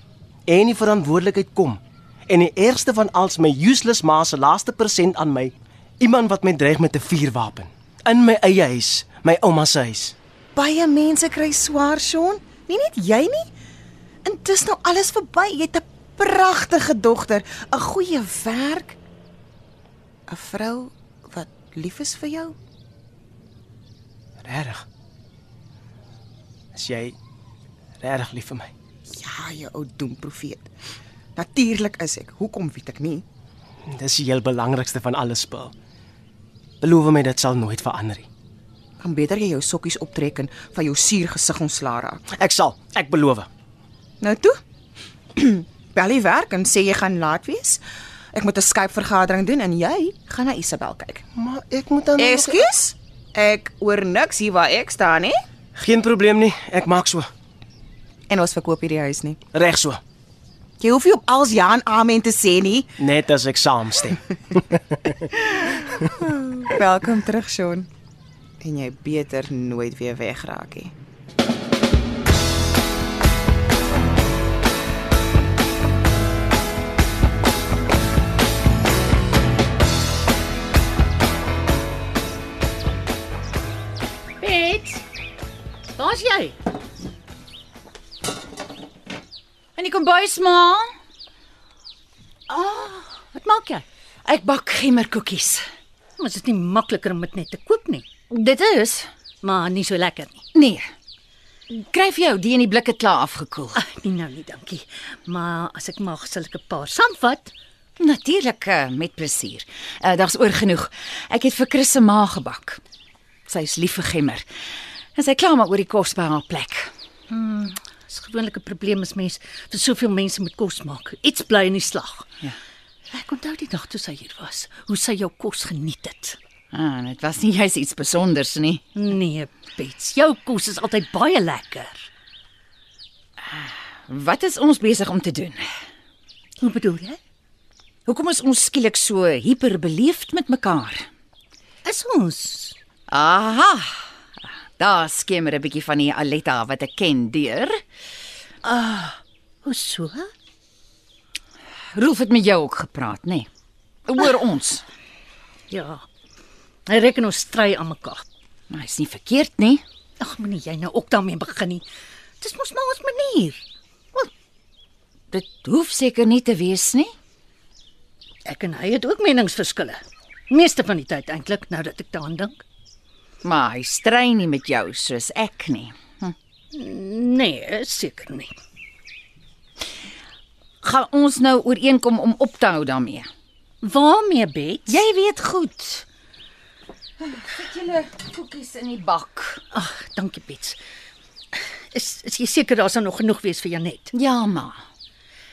En die verantwoordelikheid kom. En die ergste van als my useless ma se laaste persent aan my, iemand wat my dreig met 'n vuurwapen in my eie huis, my ouma se huis. Baie mense kry swaar, Sean. Nie net jy nie. Intussen nou alles verby. Jy het 'n pragtige dogter, 'n goeie werk, 'n vrou wat lief is vir jou. Regtig. As jy regtig lief vir my. Ja, jy ou doemprofeet. Natuurlik is ek. Hoekom weet ek nie? Dis die heel belangrikste van alles, Paul. Beloof my dit sal nooit verander nie. Kan beter jy jou sokkies optrek en van jou suur gesig ontslaa raak. Ek sal, ek beloof. Nou toe. Bel die werk en sê jy gaan laat wees. Ek moet 'n Skype vergadering doen en jy gaan na Isabel kyk. Maar ek moet dan Ekskuus? Ek oor niks hier waar ek staan nie. Geen probleem nie, ek maak so. En ons verkoop hierdie huis nie. Reg so. Jy hoef nie op als ja en amen te sê nie. Net as ek saamstem. Welkom terug, Sean. En jy beter nooit weer wegraak nie. Piet. Waar's jy? En ek kom bys maar. Ah, Ah, wat maak jy? Ek bak gemmerkoekies. Ons is nie makliker om dit net te koop nie, Dit is maar nie so lekker nie. nee. Kry vir jou die in die blikke klaar afgekoel. Ag, nie nou nie, dankie. Maar as ek mag, sal ek 'n paar saamvat. Natuurlik eh, met plesier. Uh, Daar's oor genoeg. Ek het vir Chris se ma gebak. Sy's lief vir gemmer. En sy kla maar oor die kos by haar plek. Dis gewoonlik 'n probleem as mens vir soveel mense moet kos maak. Iets bly in die slag. Ja. Ek onthou die dag toe sy hier was, hoe sy jou kos geniet het. Ah, en dit was nie juis iets spesiaals nie. Nee, Piet, jou kos is altyd baie lekker. Wat is ons besig om te doen? Hoe bedoel jy? Hoekom is ons skielik so hiperbeleefd met mekaar? Is ons Aha. Daar skemer 'n bietjie van die Aletta wat ek ken deur. Hoe so? Rolf het met jou ook gepraat, nê? Nee. Oor ons. Ja. Ek reken ons stry aan mekaar. Maar is nie verkeerd nie. Ag, moenie jy nou ook daarmee begin nie. Dis mos maar ons manier. Dit hoef seker nie te wees nie. Ek en hy het ook meningsverskille. Meeste van die tyd eintlik, nou dat ek daaraan dink. Maar hy strei nie met jou soos ek nie. Nee, seker nie. Gaan ons nou ooreenkom om op te hou daarmee? Waarmee bet? Jy weet goed. Sit julle koekies in die bak. Ag, dankie Piet. Is is jy seker daar sal nog genoeg wees vir Janet? Ja, ma.